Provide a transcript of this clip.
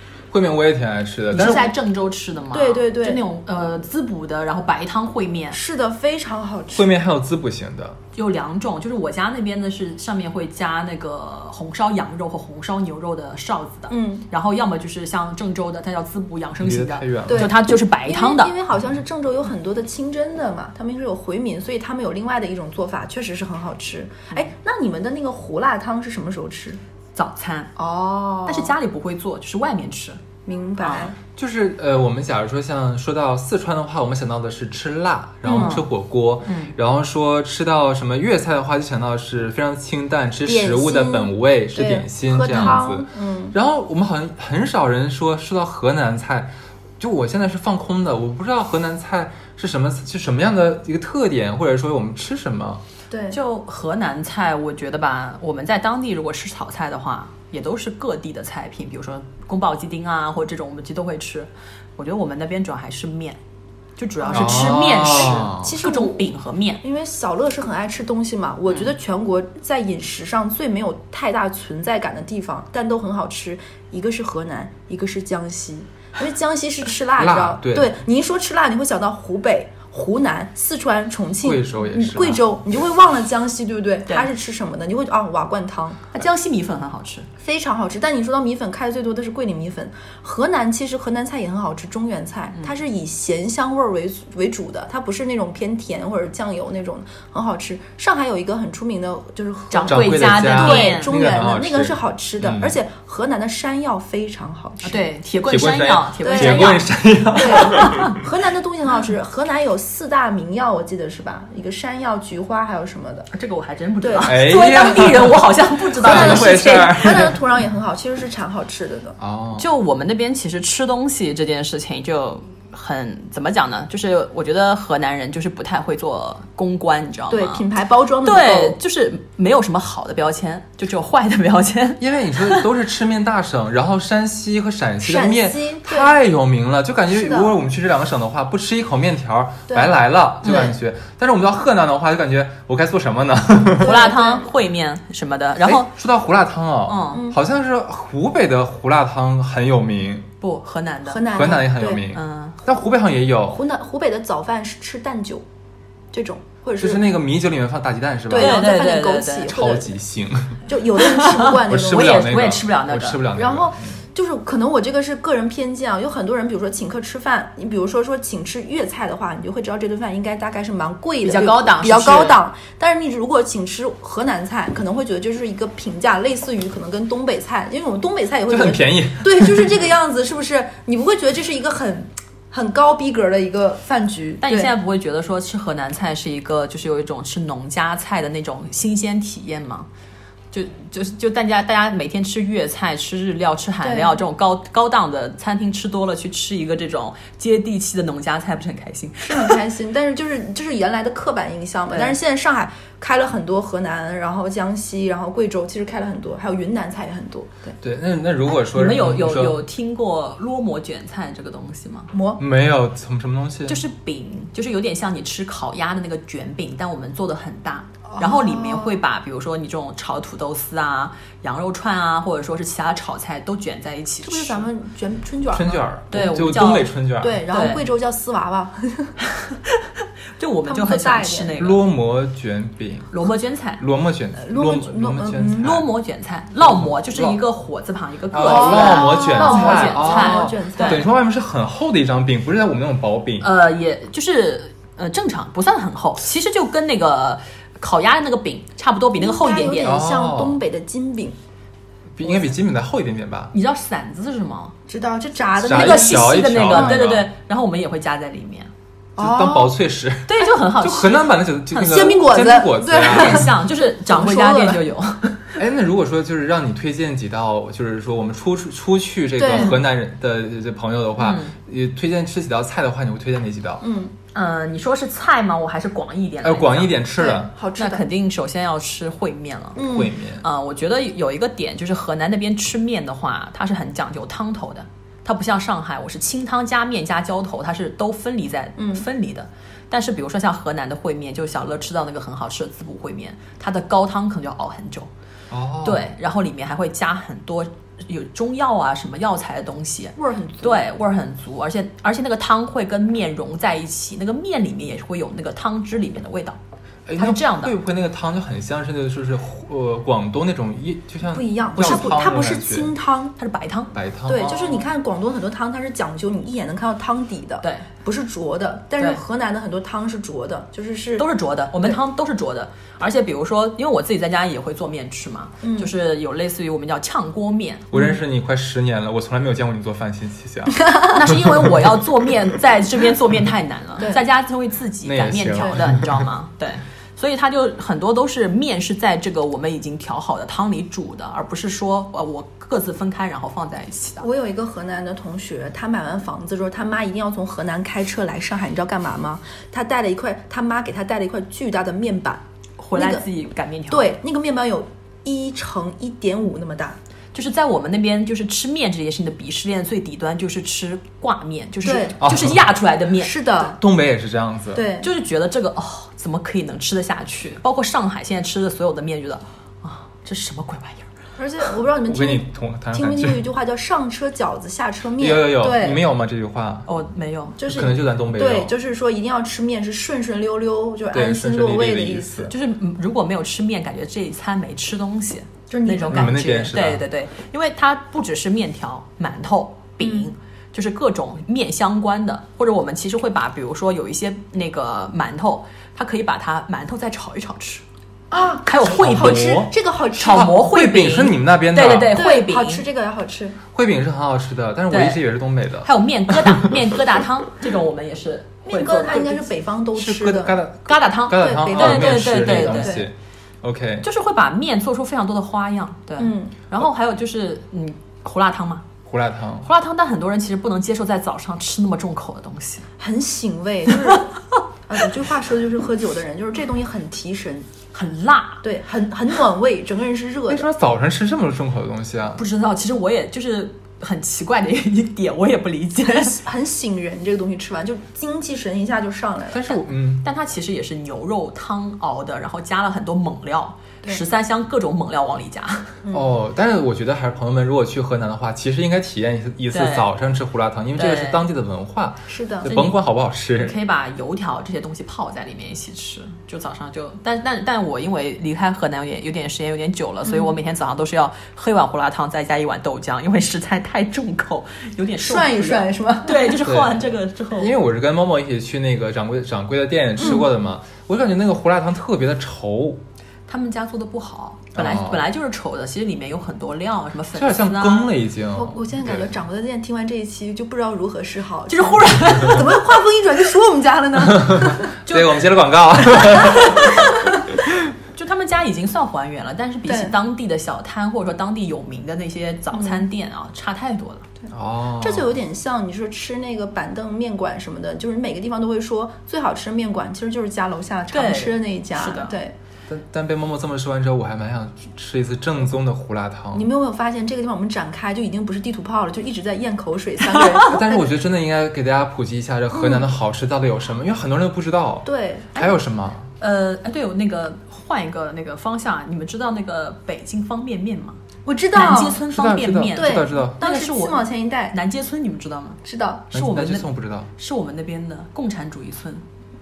烩面我也挺爱吃的，你但是是在郑州吃的吗？对对对就那种呃滋补的，然后白汤烩面是的，非常好吃。烩面还有滋补型的，有两种，就是我家那边的是上面会加那个红烧羊肉和红烧牛肉的臊子的，嗯，然后要么就是像郑州的，它叫滋补养生离得型太的，远了。对就它就是白汤的因为，因为好像是郑州有很多的清真的嘛，他们是有回民，所以他们有另外的一种做法，确实是很好吃。嗯哎，那你们的那个胡辣汤是什么时候吃？早餐。哦但是家里不会做，就是外面吃。明白、啊就是呃，我们假如说像说到四川的话，我们想到的是吃辣，然后吃火锅，嗯然后说吃到什么粤菜的话，就想到是非常清淡，吃点食物的心本味，吃对点心喝这样汤子。，嗯，然后我们好像很少人说说到河南菜，就我现在是放空的，我不知道河南菜是什么，是什么样的一个特点，或者说我们吃什么。对，就河南菜，我觉得吧，我们在当地如果吃炒菜的话，也都是各地的菜品，比如说宫保鸡丁啊，或者这种我们其实都会吃。我觉得我们那边主要还是面，就主要是吃面食，哦其实各我种饼和面。因为小乐是很爱吃东西嘛，我觉得全国在饮食上最没有太大存在感的地方，但都很好吃，一个是河南，一个是江西，因为江西是吃辣，你辣知道？对你一说吃辣，你会想到湖北、湖南、四川、重庆、贵州也嗯是辣贵州，你就会忘了江西，对不对？对它是吃什么的？你会啊、瓦罐汤那江西米粉很好吃，啊非常好吃，但你说到米粉，开的最多的是桂林米粉。河南其实河南菜也很好吃，中原菜它是以咸香味儿为为主的，它不是那种偏甜或者酱油那种，很好吃。上海有一个很出名的，就是河掌掌柜的家家面对那个中原很好的吃那个是好吃的嗯，而且河南的山药非常好吃。啊 对，铁棍铁棍山山药药，铁棍铁山药棍，山药，对，河南的东西很好吃，河南有四大名药，我记得是吧？一个山药、菊花，还有什么的。啊这个我还真不知道。对作为当地人，我好像不知河河道南南的事的事情情， 河南的土壤也很好，其实是产好吃 的的。哦，就我们那边其实吃东西这件事情就很怎么讲呢？就是我觉得河南人就是不太会做公关，你知道哦吗？对，品牌包装的对，就是没有什么好的标签，就只有坏的标 签。因为你说的都是吃面大省，然后山西和陕西的陕西面对太有名了，就感觉是的如果我们去这两个省的话，不吃一口面条对白来了，就感觉。但是我们到河南的话，就感觉我该做什 么呢？胡辣汤、烩面什么的，然后哎说到胡辣汤哦，嗯，好像是湖北的胡辣汤很有名，不，河南的，河南的河南也很有对名，嗯，但湖北好像也有，湖南湖北的早饭是吃蛋酒，这种或者就是是那个米酒里面放大鸡蛋是吧对，？然后再放点对枸对对杞，超或者级腥，就有的人吃不惯那我种吃东不西。了那个，我也吃不了那个我吃不了那个。然后就是可能我这个是个人偏见啊，有很多人，比如说请客吃饭，你比如说说请吃粤菜的话，你就会知道这顿饭应该大概是蛮贵的，比较高档比较是不是高档。但是你如果请吃河南菜，可能会觉得这是一个平价，类似于可能跟东北菜，因为我们东北菜也会就觉得很便宜，对，就是这个样子，是不是？你不会觉得这是一个很很高逼格的一个饭局？ 但你对现在不会觉得说吃河南菜是一个，就是有一种吃农家菜的那种新鲜体验吗？就就是就大家大家每天吃粤菜、吃日料、吃韩料对这种高高档的餐厅吃多了，去吃一个这种接地气的农家菜，不是很开心？是很开心，但是就是就是原来的刻板印象嘛。对但是现在上海开了很多河南，然后江西，然后贵州，其实开了很多，还有云南菜也很多。对，对，那那如果说你们有有说有听过烙馍卷菜这个东西吗？馍没有什么什么东西？就是饼，就是有点像你吃烤鸭的那个卷饼，但我们做的很大，哦然后里面会把比如说你这种炒土豆丝啊、羊肉串啊，或者说是其他炒菜都卷在一起吃。这不是咱们卷春卷吗春卷儿，对我们就叫东北春卷儿，对，然后对贵州叫丝娃娃，就我们就他很们做大一想吃点那个烙馍卷饼，萝卜卷菜、萝馍卷，烙馍馍馍卷菜，烙馍卷菜、烙馍，就是烙一个火字旁一个个字。哦烙馍卷烙馍菜，卷菜哦烙馍卷菜嗯等于说外面是很厚的一张饼，不是像我们那种薄饼。呃，也就是呃正常，不算很厚，其实就跟那个烤鸭的那个饼差不多，比那个厚一点应嗯点该。 有哦点像东北的金饼，比应该比金饼再厚一点点吧。你知道馓子是什么？知道这炸的炸那那一个个细条细的一那条个，那对对个对。然后我们也会加在里面，就当薄脆食，对，就很好吃。就河南版的就就那个哦煎饼果子煎饼果子有呀。点像，就是掌柜家店就有。 哎，那如果说就是让你推荐几道，就是说我们出出出去这个对河南人的这朋友的话，也推荐吃几道菜的话，你会推荐哪几道？嗯，嗯，你说是菜吗？我还是广义一点。呃，广义一。点吃对的好吃那的，肯定首先要吃烩面了。烩嗯，面，啊、我觉得有一个点就是河南那边吃面的话，它是很讲究汤头的，它不像上海，我是清汤加面加浇头，它是都分离在、嗯分离的。但是比如说像河南的烩面，就小乐吃到那个很好吃的滋嗯补烩面，它的高汤可能就要熬很久，哦，对，然后里面还会加很多有中药啊什么药材的东西，味儿很足。对，味儿很足，而且而且那个汤会跟面融在一起，那个面里面也会有那个汤汁里面的味道。哎它是那这样的会不会那个汤就很像是那个就是呃广东那种一就像不一样，药它不汤它那不种是感觉清汤，它是白汤，白汤，对，哦就是你看广东很多汤，它是讲究你一眼能看到汤底的，对，不是浊的。但是对河南的很多汤是浊的，就是是都是浊的，我们对汤都是浊的。而且比如说，因为我自己在家也会做面吃嘛，嗯就是有类似于我们叫炝锅面，我认识你快十年了，我从来没有见过你做饭，谢 谢啊。那是因为我要做面，在这边做面太难了对，在家就会自己擀面条的，你知道吗？对。所以它就很多都是面是在这个我们已经调好的汤里煮的，而不是说呃我各自分开然后放在一起的。我有一个河南的同学，他买完房子之后，他妈一定要从河南开车来上海，你知道干嘛吗？他带了一块，他妈给他带了一块巨大的面板，回那来个自己擀面条。，对，那个面板有一乘一点五那么大，就是在我们那边，就是吃面这件事情的鄙视链最底端就是吃挂面，就是对就是压出来的面，是的，东北也是这样子，，对，就是觉得这个哦怎么可以能吃得下去？包括上海现在吃的所有的面，觉得啊这什么鬼玩意儿？而且我不知道你们我跟你听同谈听感没听觉过一，句话叫“上车饺子，下车面”，有有有，对，你们有吗？这句话哦，没有，就是可能就咱东北有对，就是说一定要吃面是顺顺溜溜，就是对安顺心顺利落利胃的意思。就是嗯如果没有吃面，感觉这一餐没吃东西，就是你嗯那种感嗯你们那觉边。是吧对对对，因为它不只是面条、馒头、嗯饼。就是各种面相关的，或者我们其实会把，比如说有一些那个馒头，它可以把它馒头再炒一炒吃，啊，还有烩好好吃吃饼，，这个好吃，炒馍烩饼饼是你们那边的，对对对对烩饼好吃，这个也好吃。烩饼是很好吃的，但是我对一直以为是东北的，还有面疙瘩、面疙瘩汤这种，我们也是会面做疙的。瘩应该是北方都是吃疙瘩疙的，瘩疙瘩汤，疙瘩汤对哦，对面对食对这个对东对西。OK，就是会把面做出非常多的花样。对，嗯，然后还有就是嗯，胡辣汤嘛，胡辣汤，胡辣汤，但很多人其实不能接受在早上吃那么重口的东西。很醒胃，就是啊，有句话说的就是喝酒的人，就是这东西很提神，很辣，对，很很暖胃，整个人是热为的什。么早上吃这么重口的东西啊？不知道，其实我也就是很奇怪的一点，我也不理解。很醒人，这个东西吃完就精气神一下就上来了。但是我嗯，但它其实也是牛肉汤熬的，然后加了很多猛料，对十三香各种猛料往里加。哦，但是我觉得还是朋友们，如果去河南的话，其实应该体验一次一次对早上吃胡辣汤，因为这个对嗯是当地的文化，是的就，你甭管好不好你吃。可以把油条这些东西泡在里面一起吃，就早上就，但但但我因为离开河南也有点时间有点久了，所以我每天早上都是要喝一碗胡辣汤，再加一碗豆浆，因为实在太重口，有点受不了涮一。涮是吗？对，就是喝完这个之后，因为我是跟猫猫一起去那个掌柜掌柜的店吃过的嘛，嗯我感觉那个胡辣汤特别的稠，他们家做的不好，本来、哦本来就是稠的，其实里面有很多料，什有么粉点像丝啊，羹了已经。我我现在感觉对掌柜的店听完这一期就不知道如何是好，就是忽然 怎么话锋一转就说我们家了呢？ 就对，我们接了广 告。就他们家已经算还原了，但是比起对当地的小摊或者说当地有名的那些早餐店啊，差太多了。哦，这就有点像你说吃那个板凳面馆什么的，就是每个地方都会说最好吃的面馆其实就是家楼下常对吃的那一家。是的对，但但被猫猫这么说完之后，我还蛮想吃一次正宗的胡辣汤哦你。们有没有发现这个地方我们展开就已经不是地图炮了，就一直在咽口水，三个人。 但是我觉得真的应该给大家普及一下这河南的好吃到底有什么，因为很多人都不知道。对，还有什么？呃，哎，对，我那个换一个那个方向，啊你们知道那个北京方便面吗？我知南道街，村知哎方道便知道面，知道对知道。当那时个是七我毛钱一袋，南街村你们知道吗？知道，是我们南京那不知道，是我们那边的共产主义村，